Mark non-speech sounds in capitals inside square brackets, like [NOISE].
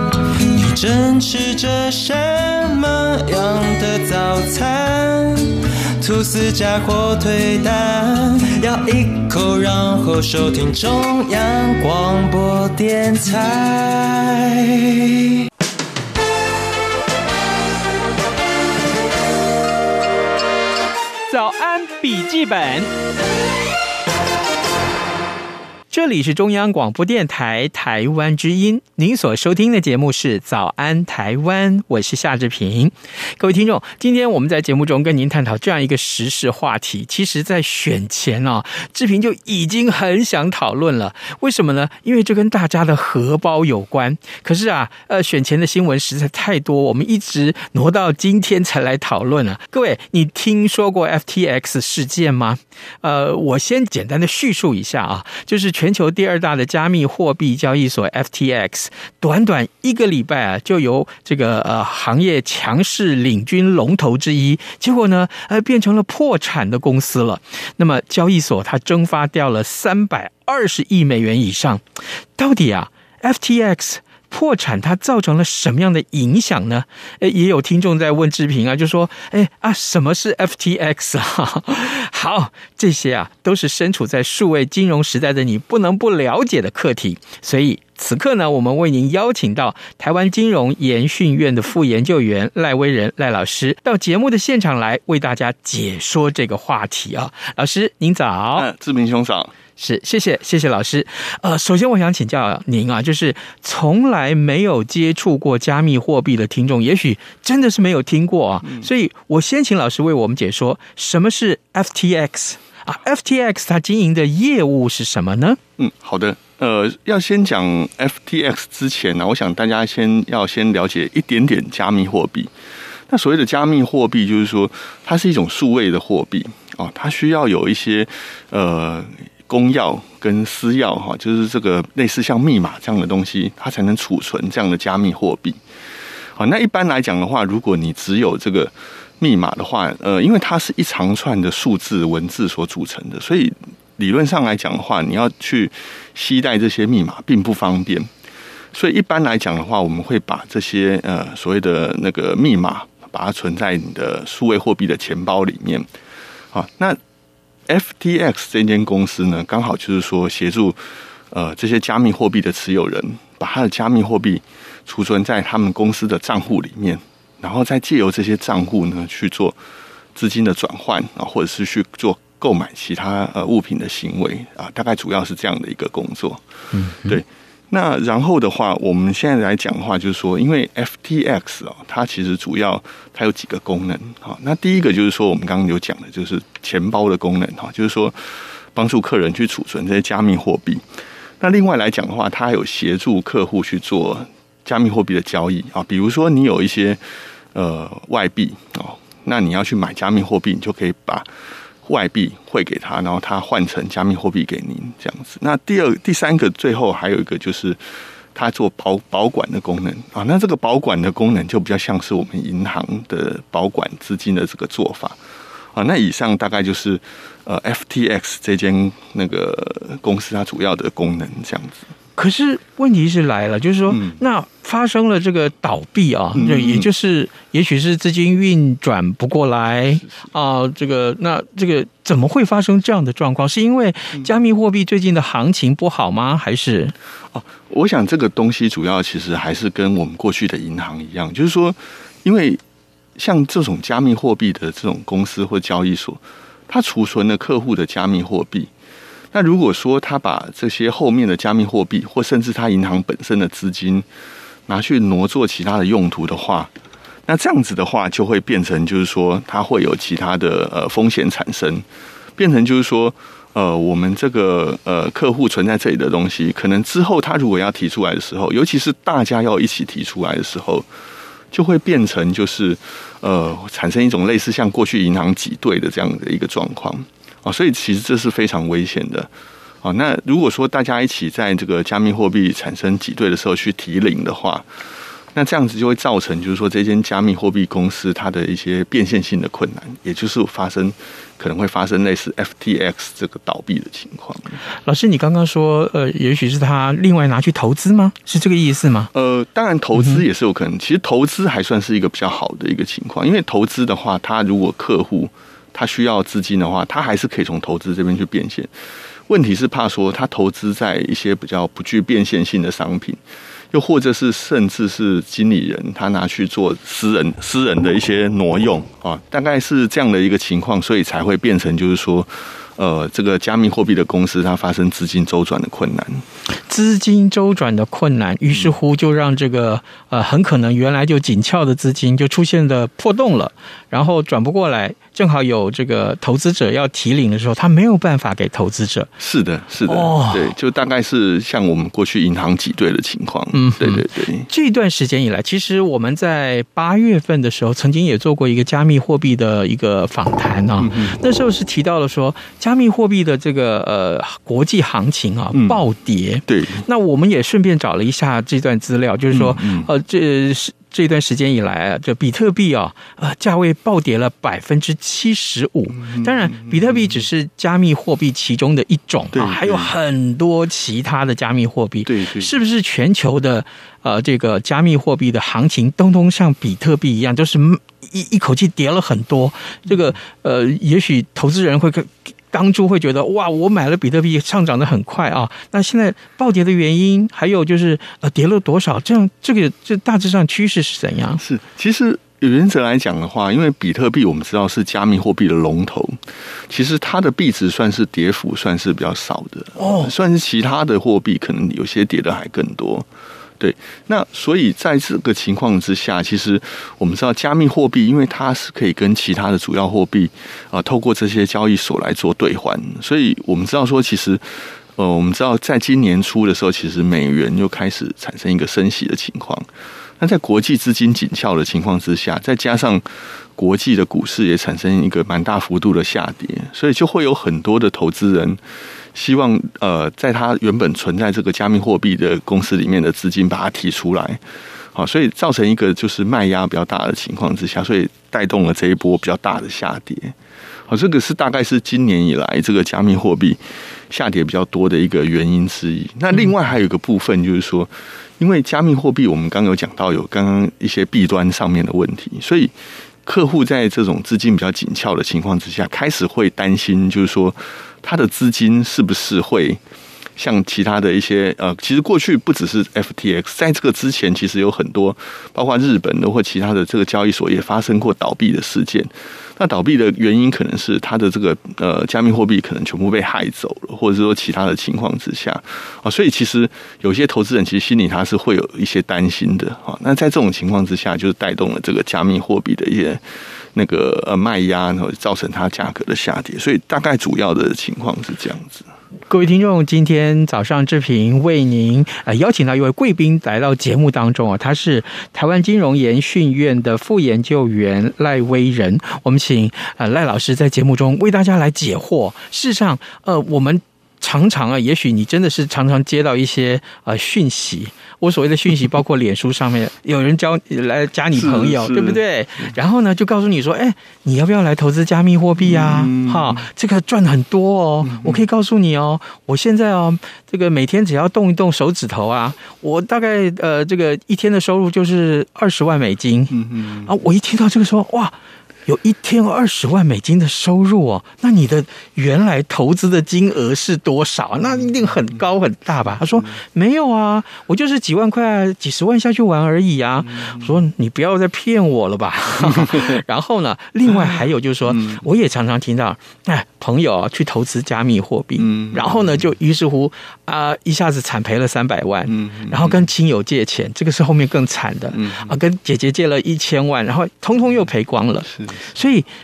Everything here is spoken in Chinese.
你正吃着什么样的早餐？吐司加火腿蛋，咬一口，然后收听中央广播电台。早安，笔记本。这里是中央广播电台台湾之音，您所收听的节目是《早安台湾》，我是夏志平。各位听众，今天我们在节目中跟您探讨这样一个时事话题。其实，在选前啊，志平就已经很想讨论了。为什么呢？因为这跟大家的荷包有关。可是啊，呃，选前的新闻实在太多，我们一直挪到今天才来讨论啊。各位，你听说过 FTX 事件吗？呃，我先简单的叙述一下啊，就是。全球第二大的加密货币交易所 FTX，短短一个礼拜啊，就由这个呃行业强势领军龙头之一，结果呢，呃变成了破产的公司了。那么交易所它蒸发掉了三百二十亿美元以上，到底啊 FTX？破产它造成了什么样的影响呢？诶，也有听众在问志平啊，就说：“诶啊，什么是 FTX 啊？” [LAUGHS] 好，这些啊都是身处在数位金融时代的你不能不了解的课题，所以。此刻呢，我们为您邀请到台湾金融研训院的副研究员赖威仁赖老师到节目的现场来为大家解说这个话题啊。老师您早，嗯，志平兄早。是，谢谢，谢谢老师。呃，首先我想请教您啊，就是从来没有接触过加密货币的听众，也许真的是没有听过啊。嗯、所以我先请老师为我们解说什么是 FTX 啊？FTX 它经营的业务是什么呢？嗯，好的。呃，要先讲 FTX 之前呢，我想大家先要先了解一点点加密货币。那所谓的加密货币，就是说它是一种数位的货币哦，它需要有一些呃。公钥跟私钥哈，就是这个类似像密码这样的东西，它才能储存这样的加密货币。好，那一般来讲的话，如果你只有这个密码的话，呃，因为它是一长串的数字文字所组成的，所以理论上来讲的话，你要去携带这些密码并不方便。所以一般来讲的话，我们会把这些呃所谓的那个密码，把它存在你的数位货币的钱包里面。好，那。FTX 这间公司呢，刚好就是说协助呃这些加密货币的持有人，把他的加密货币储存在他们公司的账户里面，然后再借由这些账户呢去做资金的转换啊，或者是去做购买其他呃物品的行为啊，大概主要是这样的一个工作。嗯，对。那然后的话，我们现在来讲的话，就是说，因为 FTX 啊，它其实主要它有几个功能啊。那第一个就是说，我们刚刚有讲的，就是钱包的功能哈，就是说帮助客人去储存这些加密货币。那另外来讲的话，它还有协助客户去做加密货币的交易啊。比如说，你有一些呃外币哦，那你要去买加密货币，你就可以把。外币汇给他，然后他换成加密货币给您，这样子。那第二、第三个，最后还有一个就是，他做保保管的功能啊。那这个保管的功能就比较像是我们银行的保管资金的这个做法啊。那以上大概就是呃，FTX 这间那个公司它主要的功能这样子。可是问题是来了，就是说，嗯、那发生了这个倒闭啊，那、嗯、也就是也许是资金运转不过来啊，这个那这个怎么会发生这样的状况？是因为加密货币最近的行情不好吗？还是？哦，我想这个东西主要其实还是跟我们过去的银行一样，就是说，因为像这种加密货币的这种公司或交易所，它储存了客户的加密货币。那如果说他把这些后面的加密货币，或甚至他银行本身的资金拿去挪作其他的用途的话，那这样子的话就会变成就是说，它会有其他的呃风险产生，变成就是说，呃，我们这个呃客户存在这里的东西，可能之后他如果要提出来的时候，尤其是大家要一起提出来的时候，就会变成就是呃产生一种类似像过去银行挤兑的这样的一个状况。啊，所以其实这是非常危险的。啊，那如果说大家一起在这个加密货币产生挤兑的时候去提领的话，那这样子就会造成，就是说这间加密货币公司它的一些变现性的困难，也就是发生可能会发生类似 FTX 这个倒闭的情况。老师，你刚刚说，呃，也许是他另外拿去投资吗？是这个意思吗？呃，当然投资也是有可能。其实投资还算是一个比较好的一个情况，因为投资的话，他如果客户。他需要资金的话，他还是可以从投资这边去变现。问题是怕说他投资在一些比较不具变现性的商品，又或者是甚至是经理人他拿去做私人私人的一些挪用啊，大概是这样的一个情况，所以才会变成就是说。呃，这个加密货币的公司它发生资金周转的困难，资金周转的困难，于是乎就让这个呃很可能原来就紧俏的资金就出现了破洞了，然后转不过来，正好有这个投资者要提领的时候，他没有办法给投资者。是的，是的，哦，对，就大概是像我们过去银行挤兑的情况。嗯，对对对。这段时间以来，其实我们在八月份的时候，曾经也做过一个加密货币的一个访谈啊，嗯、那时候是提到了说。加密货币的这个呃国际行情啊暴跌，嗯，对，那我们也顺便找了一下这段资料，就是说，呃，这是这段时间以来啊，这比特币啊，呃，价位暴跌了百分之七十五。当然，比特币只是加密货币其中的一种啊，还有很多其他的加密货币。对对，是不是全球的呃这个加密货币的行情，通通像比特币一样，就是一一口气跌了很多？这个呃，也许投资人会当初会觉得哇，我买了比特币上涨的很快啊，那现在暴跌的原因，还有就是呃跌了多少？这样这个这大致上趋势是怎样？是，其实原则来讲的话，因为比特币我们知道是加密货币的龙头，其实它的币值算是跌幅算是比较少的哦，算是其他的货币可能有些跌的还更多。对，那所以在这个情况之下，其实我们知道加密货币，因为它是可以跟其他的主要货币啊，透过这些交易所来做兑换，所以我们知道说，其实呃，我们知道在今年初的时候，其实美元又开始产生一个升息的情况。那在国际资金紧俏的情况之下，再加上国际的股市也产生一个蛮大幅度的下跌，所以就会有很多的投资人。希望呃，在他原本存在这个加密货币的公司里面的资金把它提出来，好，所以造成一个就是卖压比较大的情况之下，所以带动了这一波比较大的下跌。好，这个是大概是今年以来这个加密货币下跌比较多的一个原因之一。那另外还有一个部分就是说，因为加密货币我们刚有讲到有刚刚一些弊端上面的问题，所以客户在这种资金比较紧俏的情况之下，开始会担心，就是说。他的资金是不是会像其他的一些呃，其实过去不只是 FTX，在这个之前，其实有很多包括日本的或其他的这个交易所也发生过倒闭的事件。那倒闭的原因可能是他的这个呃加密货币可能全部被害走了，或者说其他的情况之下啊，所以其实有些投资人其实心里他是会有一些担心的啊。那在这种情况之下，就是带动了这个加密货币的一些。那个呃卖压，然后造成它价格的下跌，所以大概主要的情况是这样子。各位听众，今天早上志平为您呃邀请到一位贵宾来到节目当中啊，他是台湾金融研训院的副研究员赖威仁。我们请呃赖老师在节目中为大家来解惑。事实上，呃，我们常常啊，也许你真的是常常接到一些呃讯息。我所谓的讯息，[LAUGHS] 包括脸书上面有人教来加你朋友，对不对？然后呢，就告诉你说：“哎，你要不要来投资加密货币啊？哈、嗯，这个赚很多哦。我可以告诉你哦，我现在哦，这个每天只要动一动手指头啊，我大概呃，这个一天的收入就是二十万美金。嗯嗯啊，我一听到这个说，哇！有一天二十万美金的收入哦，那你的原来投资的金额是多少？那一定很高很大吧？他说没有啊，我就是几万块、几十万下去玩而已啊。我说你不要再骗我了吧。[LAUGHS] 然后呢，另外还有就是说，我也常常听到哎，朋友去投资加密货币，然后呢，就于是乎啊，一下子惨赔了三百万，然后跟亲友借钱，这个是后面更惨的啊，跟姐姐借了一千万，然后通通又赔光了。所以